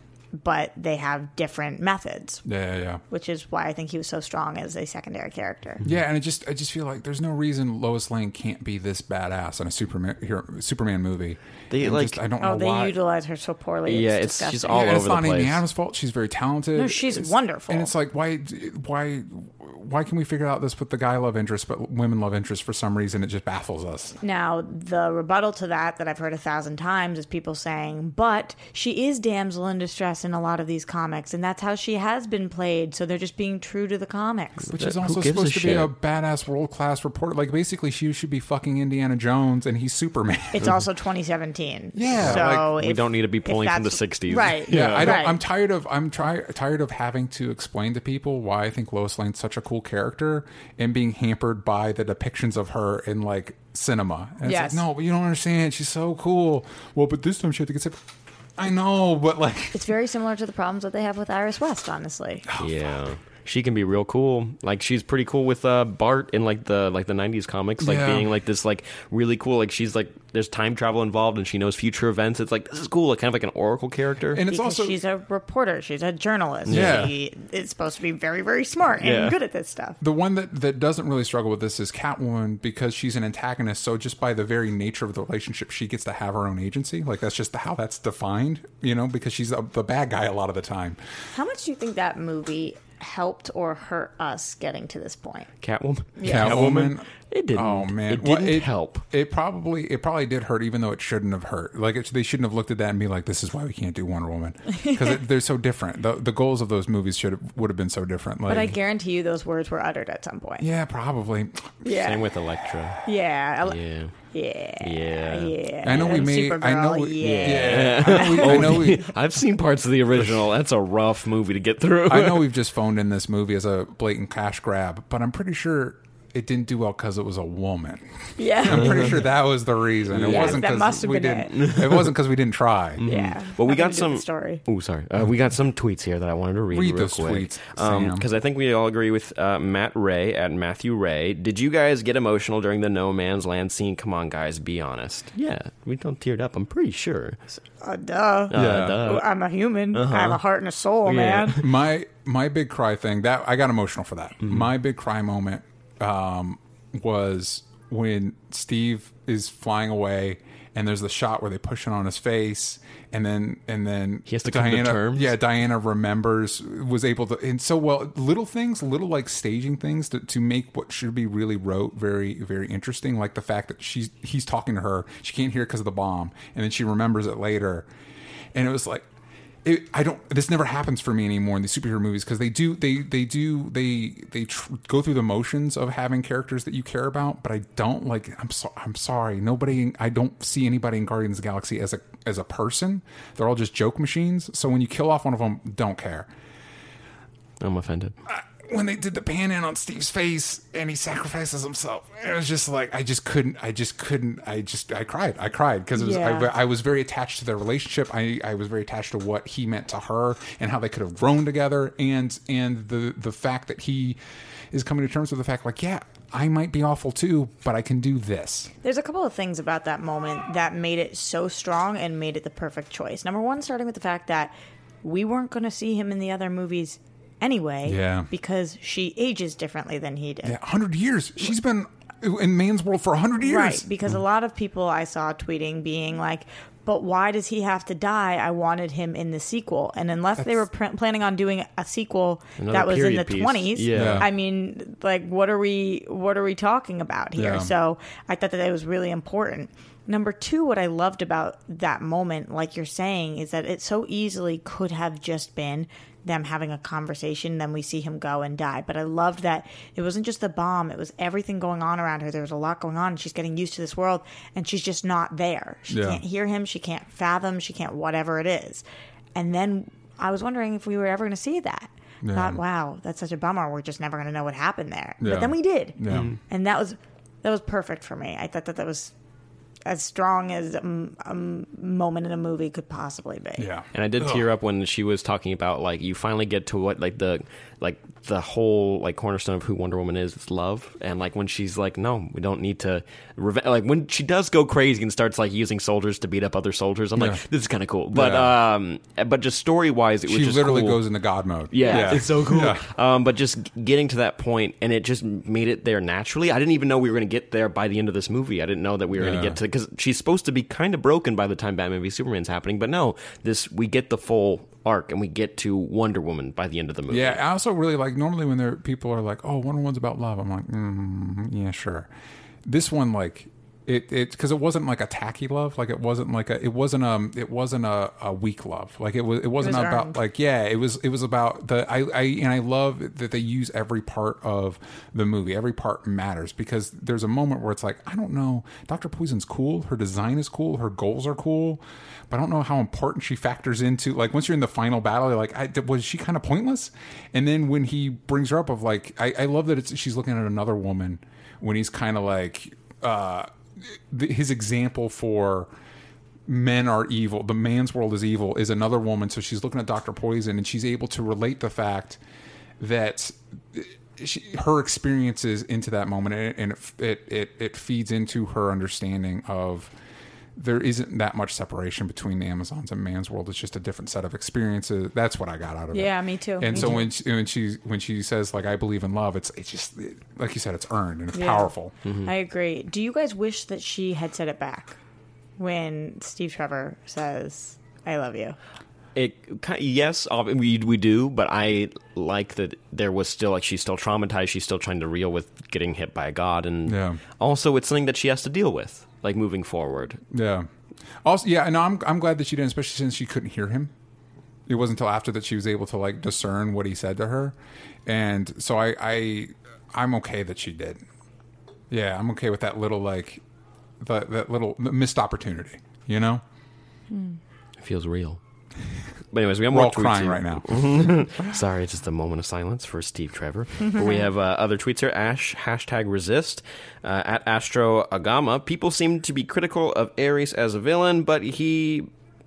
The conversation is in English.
but they have different methods, Yeah, yeah, yeah. which is why I think he was so strong as a secondary character. Yeah, and I just I just feel like there's no reason Lois Lane can't be this badass in a Superman hero, Superman movie. They, And like- just- I don't know Oh, they why. utilize her so poorly. Yeah, it's, it's- she's disgusting. all Yeah, and it's over the not Amy place. Adams' fault. She's very talented. No, she's It's- wonderful. And it's like why why why can we figure out this with the guy love interest, but women love interest for some reason it just baffles us. Now, the rebuttal to that that I've heard a thousand times is people saying, but she is damsel in distress in a lot of these comics, and that's how she has been played. So they're just being true to the comics. Which That- is who also gives a supposed to be a shit? badass world class reporter. Like basically she should be fucking Indiana Jones and he's Superman. It's also 2017. Yeah, so like, we if- don't need to be if pulling from that's- the 60s. Right. Yeah, I don't. Right. I'm tired of I'm try, tired of having to explain to people why I think Lois Lane's such a cool character and being hampered by the depictions of her in like cinema. And Yes. It's like, no, but you don't understand. She's so cool. Well, but this time she had to get sick. I know, but like, It's very similar to the problems that they have with Iris West, honestly. Oh, yeah. She can be real cool. Like she's pretty cool with uh, Bart in like the like the '90s comics, like Yeah. being like this like really cool. Like she's like there's time travel involved, and she knows future events. It's like this is cool. Like kind of like an oracle character. and it's because also she's a reporter, she's a journalist. Yeah. She is supposed to be very, very smart and Yeah. good at this stuff. the one that that doesn't really struggle with this is Catwoman because she's an antagonist. So just by the very nature of the relationship, she gets to have her own agency. Like that's just how that's defined, you know, because she's a, the bad guy a lot of the time. How much do you think that movie helped or hurt us getting to this point? Catwoman. Catwoman. It didn't. Oh man, it Well, didn't help. It probably it probably did hurt, even though it shouldn't have hurt. Like it, they shouldn't have looked at that and be like, "This is why we can't do Wonder Woman because they're so different." The, the goals of those movies should have, would have been so different. Like, But I Mm. guarantee you those words were uttered at some point. yeah, probably. Yeah. Same with Elektra. yeah. Yeah. Yeah. Yeah. Yeah. I know we and made. I know. Supergirl, We, yeah. yeah. I know we- I know we. I've seen parts of the original. That's a rough movie to get through. I know we've just phoned in this movie as a blatant cash grab, but I'm pretty sure it didn't do well because it was a woman. Yeah. I'm pretty sure that was the reason. It Yes, wasn't that because must have we been didn't. It, wasn't because we didn't try. yeah. Well, we Nothing got to do some with the story. Oh, sorry. Uh, we got some tweets here that I wanted to read. Read real those quick. tweets, Sam. because I think we all agree with uh, Matt Ray at Matthew Ray. Did you guys get emotional during the No Man's Land scene? Come on, guys, be honest. Yeah, we don't teared up. I'm pretty sure. Uh, duh. Uh, Yeah. duh. I'm a human. I have a heart and a soul, Yeah. man. My my big cry thing that I got emotional for that. Mm-hmm. My big cry moment um, was when Steve is flying away. And there's the shot where they push it on his face, and then and then He has to come to terms? Yeah, Diana remembers was able to, and so well, little things, little like staging things to, to make what should be really rote very very interesting. Like the fact that she's he's talking to her, she can't hear because of the bomb, and then she remembers it later, and it was like. It, I don't. This never happens for me anymore in these superhero movies because they do, they, they do, they, they tr- go through the motions of having characters that you care about. But I don't like. I'm so, I'm sorry. Nobody. in- I don't see anybody in Guardians of the Galaxy as a as a person. They're all just joke machines. So when you kill off one of them, don't care. I'm offended. Uh, When they did the pan in on Steve's face and he sacrifices himself, it was just like I just couldn't. I just couldn't. I just I cried. I cried because I, Yeah. I was very attached to their relationship. I, I was very attached to what he meant to her and how they could have grown together and and the the fact that he is coming to terms with the fact like yeah I might be awful too but I can do this. There's a couple of things about that moment that made it so strong and made it the perfect choice. Number one, starting with the fact that we weren't going to see him in the other movies anyway, Yeah. because she ages differently than he did. Yeah, hundred years. She's been in man's world for hundred years. Right, because Mm. a lot of people I saw tweeting being like, but why does he have to die? I wanted him in the sequel. And unless they were pr- planning on doing a sequel that was in period the piece. 20s, Yeah. I mean, like what are we what are we talking about here? Yeah. So, I thought that it was really important. Number 2, what I loved about that moment, like you're saying, is that it so easily could have just been them having a conversation, then we see him go and die. But I loved that it wasn't just the bomb, it was everything going on around her. There was a lot going on. She's getting used to this world and she's just not there. She Yeah. can't hear him, she can't fathom, she can't whatever it is. And then I was wondering if we were ever going to see that. Thought, wow, that's such a bummer. We're just never going to know what happened there. Yeah. But then we did. Yeah. Mm. Mhm. And that was that was perfect for me. I thought that that was as strong as um, a moment in a movie could possibly be. Yeah. And I did tear up when she was talking about like you finally get to what like the like the whole like cornerstone of who Wonder Woman is is love and like when she's like no we don't need to reve-, like when she does go crazy and starts like using soldiers to beat up other soldiers I'm Yeah. like this is kind of cool but Yeah. um but just story wise it was She just literally cool. goes into God mode. Yeah, it's so cool. Yeah. Um, but just g- getting to that point, and it just made it there naturally. I didn't even know we were going to get there by the end of this movie. I didn't know that we were going Yeah. to get to because she's supposed to be kind of broken by the time Batman v Superman's happening. But no, this we get the full arc, and we get to Wonder Woman by the end of the movie. Yeah, I also really like normally when there people are like, "Oh, Wonder Woman's about love." I'm like, mm, "Yeah, sure." This one, like, it it because it wasn't like a tacky love, like it wasn't like a it wasn't um it wasn't a, a weak love, like it was it wasn't was about earned. like yeah it was it was about the I I and I love that they use every part of the movie, every part matters because there's a moment where it's like I don't know, Doctor Poison's cool, her design is cool, her goals are cool, but I don't know how important she factors into like once you're in the final battle, you're like I, was she kind of pointless? And then when he brings her up of like I, I love that it's she's looking at another woman when he's kind of like uh th- his example for men are evil the man's world is evil is another woman so she's looking at dr poison and she's able to relate the fact that she, her experiences into that moment and, and it, it it it feeds into her understanding of there isn't that much separation between the amazons and man's world it's just a different set of experiences that's what i got out of it Yeah, me too. and Me so too. when she, when she when she says like i believe in love it's it's just like you said it's earned and it's Yeah. powerful I agree. Do you guys wish that she had said it back when Steve Trevor says, I love you? It ki- yes, ob- we we do, but I like that there was still like she's still traumatized. She's still trying to deal with getting hit by a god, and Yeah. also it's something that she has to deal with, like moving forward. Yeah. Also, yeah, and I'm I'm glad that she didn't, especially since she couldn't hear him. It wasn't until after that she was able to like discern what he said to her, and so I I I'm okay that she did. Yeah, I'm okay with that little like the, that little missed opportunity. You know, It feels real. But anyways, we got we're more all tweets crying here. right now. Sorry, just a moment of silence for Steve Trevor. But we have uh, other tweets here. Ash, hashtag resist. Uh, at Astro Agama, people seem to be critical of Ares as a villain, but he.